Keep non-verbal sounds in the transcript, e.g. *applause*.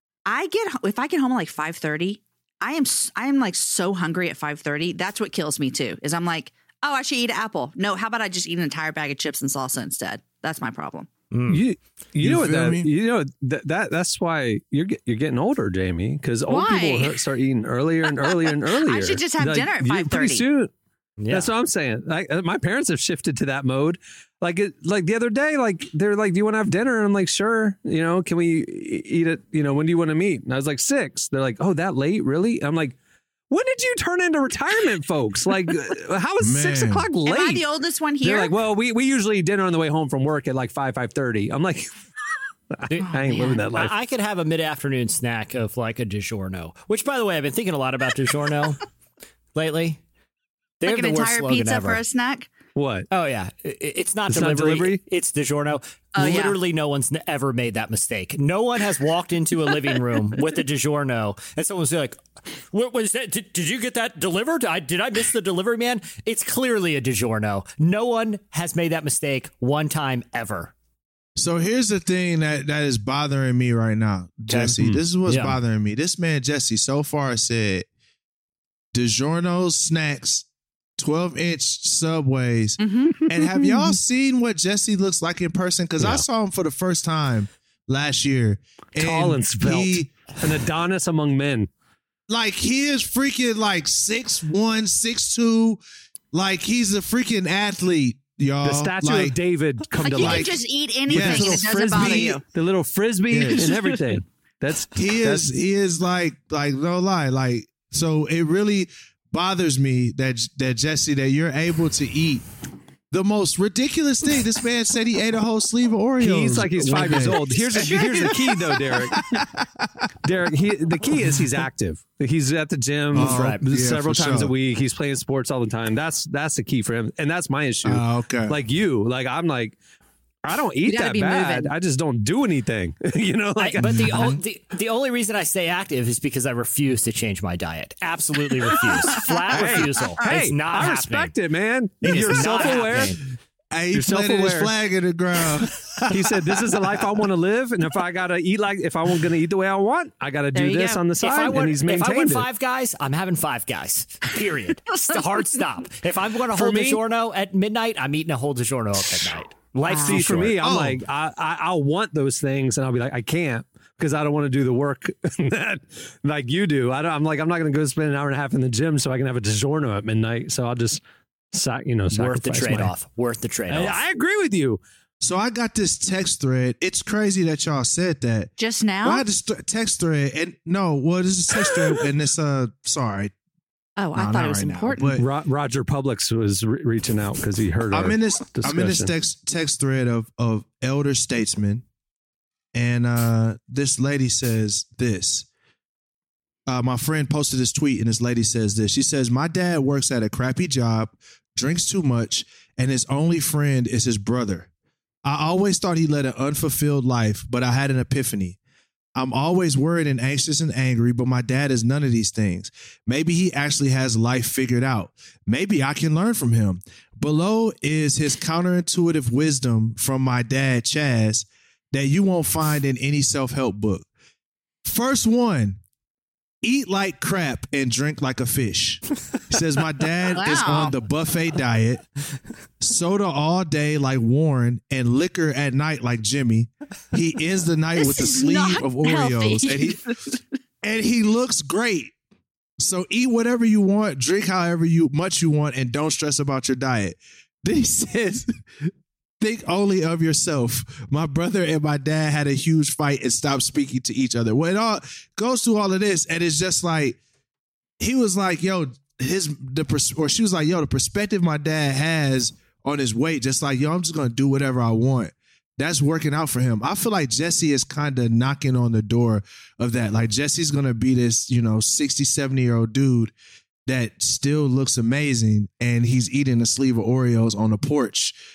I get if I get home at like five thirty, I am I am like so hungry at five thirty. That's what kills me too. Is I'm like, oh, I should eat an apple. No, how about I just eat an entire bag of chips and salsa instead? That's my problem. Mm. You, you, You know what that me? you know that, that that's why you're you're getting older, Jamie. Because old Why? people start eating earlier and earlier and *laughs* earlier. I should just have dinner at you- pretty 5:30. soon. Yeah. That's what I'm saying. Like uh, my parents have shifted to that mode. Like it, like the other day, like they're like, "Do you want to have dinner?" And I'm like, "Sure." You know, can we eat it? You know, when do you want to meet? And I was like, six. They're like, "Oh, that late? Really?" I'm like, "When did you turn into retirement, folks? Like, *laughs* how is six o'clock late?" Am I the oldest one They're here? like, "Well, we we usually eat dinner on the way home from work at like five five thirty. I'm like, *laughs* Dude, I ain't living that life. I, I could have a mid afternoon snack of like a DiGiorno, which, by the way, I've been thinking a lot about DiGiorno *laughs* lately. They like an the entire pizza ever. for a snack? What? Oh yeah, I- I- it's not It's not delivery. delivery? It's DiGiorno. Yeah. Literally, no one's ever made that mistake. No one has walked into a living room *laughs* with a DiGiorno and someone's like, "What was that? Did, did you get that delivered? I did I miss the delivery man?" It's clearly a DiGiorno. No one has made that mistake one time ever. So here's the thing that that is bothering me right now, Jesse. Hmm. This is what's Yeah. bothering me. This man Jesse so far said DiGiorno's snacks, 12 inch subways. Mm-hmm. And have y'all *laughs* seen what Jesse looks like in person? Because I saw him for the first time last year. Tall and svelte, he- an Adonis among men. like he is freaking like six one, six two. Like he's a freaking athlete, y'all. The statue like, of David come Like to you life. can just eat anything Yes. and it doesn't bother frisbee, you. the little frisbee, Yes. and everything. That's he is he is like like no lie like so it really bothers me that that Jesse that you're able to eat the most ridiculous thing. This man said he ate a whole sleeve of Oreos. He's like he's five years old. Here's the, *laughs* here's the key though, Derek. Derek, he, the key is he's active. He's at the gym Oh, right. Several times sure. a week. He's playing sports all the time. That's that's the key for him, and that's my issue. Oh, okay. like you, like I'm like I don't eat that bad. moving. I just don't do anything. *laughs* you know, like I, but the, *laughs* o- the the only reason I stay active is because I refuse to change my diet. Absolutely refuse. *laughs* Flat Hey, refusal. hey, it's not I happening. respect it, man. It is You're not self-aware. happening. he you're planted his self-aware. flag in the ground. He said, "This is the life I want to live, and if I gotta eat like, if I'm gonna eat the way I want, I gotta do this go. on the If I, side." win, and he's maintained. if I maintained win it. five guys, I'm having five guys. Period. it's a hard stop. If I'm going to hold me- DiGiorno at midnight, I'm eating a whole DiGiorno at midnight. Life's See, too for me, I'm Oh. like, I, I, I'll want those things, and I'll be like, I can't because I don't want to do the work *laughs* that like you do. I don't, I'm like, I'm not going to go spend an hour and a half in the gym so I can have a DiGiorno at midnight. So I'll just, sac, you know, worth the sacrifice my- trade off. Worth the trade off. I agree with you. so I got this text thread. It's crazy that y'all said that. Just Well, I now? had this th- text thread, and no, well, this is a text thread, and it's uh, sorry, Oh, I No, thought it was right now, important. but- Ro- Roger Publix was re- reaching out because he heard. I'm our in this. I'm in this text text thread of of elder statesmen, and uh, this lady says this. Uh, my friend posted this tweet, and this lady says this. She says, "My dad works at a crappy job, drinks too much, and his only friend is his brother. I always thought he led an unfulfilled life, but I had an epiphany." I'm always worried and anxious and angry, but my dad is none of these things. Maybe he actually has life figured out. Maybe I can learn from him. Below is his counterintuitive wisdom from my dad, Chaz. that you won't find in any self help book. First one, eat like crap and drink like a fish. He says, My dad *laughs* is on the buffet diet, soda all day like Warren, and liquor at night like Jimmy. He ends the night with a sleeve of Oreos, healthy. and he and he looks great. So eat whatever you want, drink however you much you want, and don't stress about your diet. Then he says, think only of yourself. My brother and my dad had a huge fight and stopped speaking to each other. Well, it all goes through all of this, and it's just like he was like, yo, his the pers- or she was like, yo, the perspective my dad has on his weight, just like, yo, I'm just gonna do whatever I want. That's working out for him. I feel like Jesse is kind of knocking on the door of that. Like Jesse's gonna be this, you know, 60, 70 year old dude that still looks amazing and he's eating a sleeve of Oreos on the porch